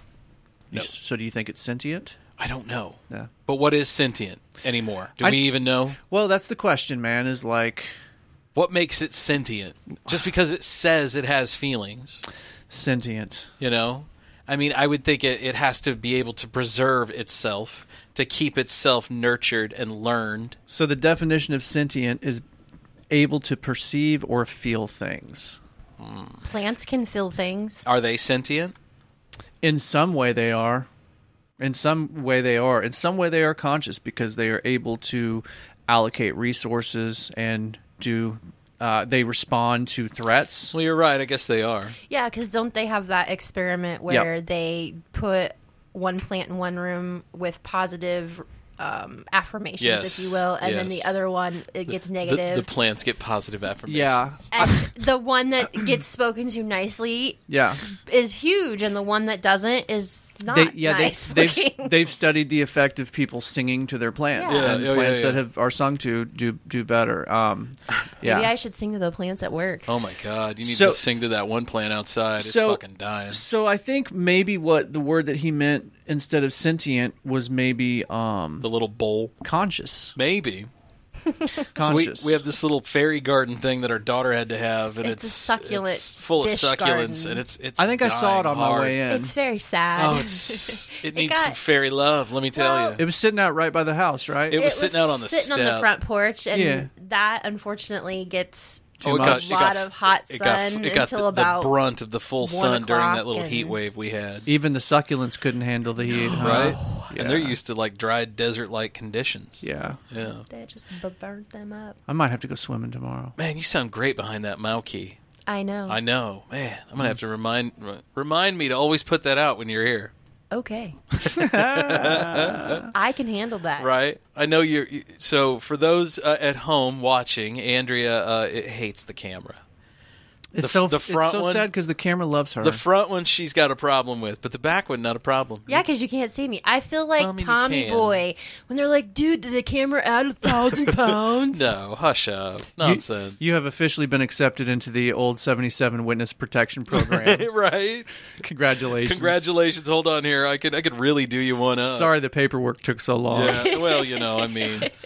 No. So, do you think it's sentient? I don't know. Yeah. But what is sentient anymore? Do I- we even know Well, that's the question, man. Is like what makes it sentient? Just because it says it has feelings, sentient. You know, I mean, I would think it, it has to be able to preserve itself, to keep itself nurtured and learned. So the definition of sentient is able to perceive or feel things. Plants can feel things. Are they sentient? In some way, they are. In some way, they are. In some way, they are conscious because they are able to allocate resources and do. Uh, they respond to threats. Well, you're right. I guess they are. Yeah, because don't they have that experiment where they put one plant in one room with positive um, affirmations, Yes, if you will, and then the yes. other one it gets negative. The, the plants get positive affirmation. Yeah. and the one that gets spoken to nicely Yeah. is huge, and the one that doesn't is not They, yeah, nice. they, looking. they've they've studied the effect of people singing to their plants, Yeah. and Yeah, yeah, plants yeah. that have are sung to do do better. Um, yeah, Maybe I should sing to the plants at work. Oh my God! You need So- to sing to that one plant outside. It's So- fucking dying. So I think maybe what the word that he meant instead of sentient was maybe um the little bowl conscious. Maybe. So we, Conscious. we have this little fairy garden thing that our daughter had to have, and It's it's, a succulent it's full of dish succulents, garden. and it's it's. I think I saw it dying on my hard. way in. It's very sad. Oh, it's it needs got- some fairy love. Let me tell you. It was sitting out right by the house, right? It was sitting out on the sitting on the step. front porch, and Yeah. that unfortunately gets Oh, a it got- it lot got- of hot sun it got- it got until the- the about brunt of the full one sun during that o'clock little heat and- wave we had. Even the succulents couldn't handle the heat, huh? right? Oh, Yeah. And they're used to like dry desert like conditions. Yeah. Yeah. They just b- burned them up. I might have to go swimming tomorrow. Man, you sound great behind that Mao key. I know. I know. Man, I'm going to have Mm. to remind re- remind me to always put that out when you're here. Okay, I can handle that. right? I know you're. you- So, for those uh, at home watching, Andrea uh, it hates the camera. It's The f- so the front it's so one- sad because the camera loves her. The front one she's got a problem with, but the back one, not a problem. Yeah, because you can't see me. I feel like Well, I mean, you Tommy can. Boy when they're like, "Dude, did the camera add a thousand pounds?" No, hush up. You- Nonsense. You, have officially been accepted into the old 77 witness protection program. right? Congratulations. Congratulations. Hold on here. I could I could really do you one up. Sorry the paperwork took so long. Yeah. Well, you know, I mean,